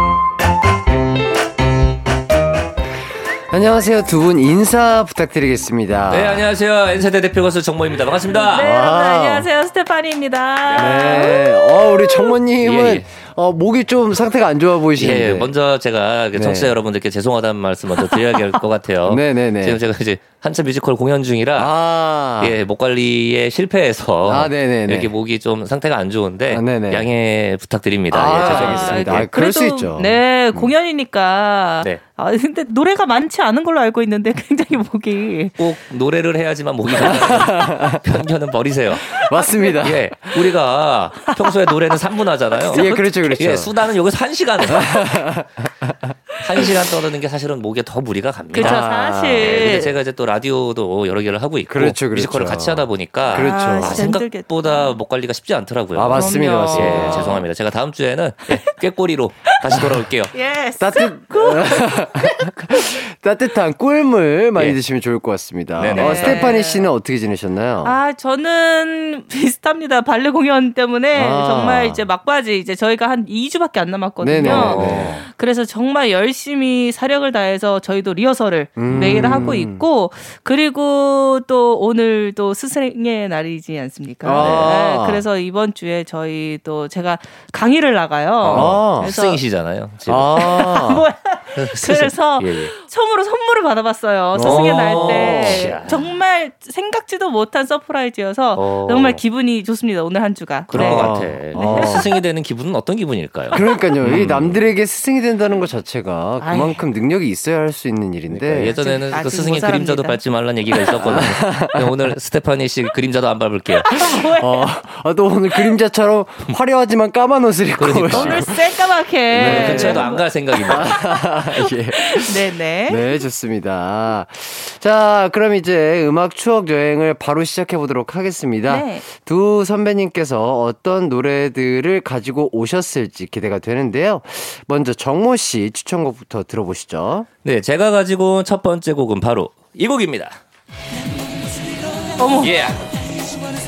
안녕하세요. 두 분 인사 부탁드리겠습니다. 네, 안녕하세요. N세대 대표 가수 정모입니다. 반갑습니다. 네, 여러분 와우. 안녕하세요. 스테파니입니다. 네. 어, 우리 정모님은 예, 예. 어, 목이 좀 상태가 안 좋아 보이시는데. 예, 먼저 제가 그 네. 청취자 여러분들께 죄송하다는 말씀 먼저 드려야 될것 같아요. 네네네. 지금 제가 이제 한참 뮤지컬 공연 중이라 아. 예, 목 관리에 실패해서 아, 네네네. 이렇게 목이 좀 상태가 안 좋은데 아, 네네. 양해 부탁드립니다. 아, 예, 죄송합니다. 알겠습니다. 아, 그럴 수 있죠. 네, 공연이니까. 네. 아, 근데 노래가 많지 않은 걸로 알고 있는데 굉장히 목이. 꼭 노래를 해야지만 목이. 편견은 버리세요. 맞습니다. 예, 우리가 평소에 노래는 3분 하잖아요. 예, 그렇죠, 그렇죠. 예, 수다는 여기서 1시간 해요. 1시간 떠드는 게 사실은 목에 더 무리가 갑니다. 그쵸, 아, 사실. 네, 근데 제가 이제 또 라디오도 여러 개를 하고 있고 그렇죠, 그렇죠. 뮤지컬을 같이 하다 보니까 그렇죠. 아, 아, 생각보다 목 관리가 쉽지 않더라고요. 아, 맞습니다. 맞습니다. 예, 죄송합니다. 제가 다음 주에는 예, 꾀꼬리로 다시 돌아올게요. 예스. 따뜻 따뜻한 꿀물 많이 예. 드시면 좋을 것 같습니다. 네네. 어, 스테파니 씨는 어떻게 지내셨나요? 아, 저는 비슷합니다. 발레 공연 때문에 아. 정말 이제 막바지 이제 저희가 한 2주밖에 안 남았거든요. 네네네. 그래서 정말 열심히 사력을 다해서 저희도 리허설을 음. 매일 하고 있고 그리고 또 오늘 또 스승의 날이지 않습니까? 아. 네. 그래서 이번 주에 저희 또 제가 강의를 나가요. 아. 그래서 스승이시잖아요. 지금. 아. 뭐야? 그래서 예, 예. 처음으로 선물을 받아봤어요. 스승의 오. 날 때. 정말 생각지도 못한 서프라이즈여서 어. 정말 기분이 좋습니다. 오늘 한 주가. 그런 네. 것 같아. 어. 스승이 되는 기분은 어떤 기분 일까요? 그러니까요. 이 음. 남들에게 스승이 된다는 것 자체가 아이. 그만큼 능력이 있어야 할 수 있는 일인데. 그러니까 예전에는 아직 그 스승이 못 그림자도. 밟지 말라는 얘기가 있었거든요. 오늘 스테파니 씨 그림자도 안 밟을게요. 어, 아, 또 오늘 그림자처럼 화려하지만 까만 옷을 입고 그러니까. 오늘. 새까맣게. 네. 근처에도 안 갈 생각입니다. 예. 네네. 네, 좋습니다. 자, 그럼 이제 음악 추억 여행을 바로 시작해 보도록 하겠습니다. 네. 두 선배님께서 어떤 노래들을 가지고 오셨을 지 기대가 되는데요. 먼저 정모 씨 추천곡부터 들어보시죠. 네, 제가 가지고 온 첫 번째 곡은 바로 이 곡입니다. 어머. 예,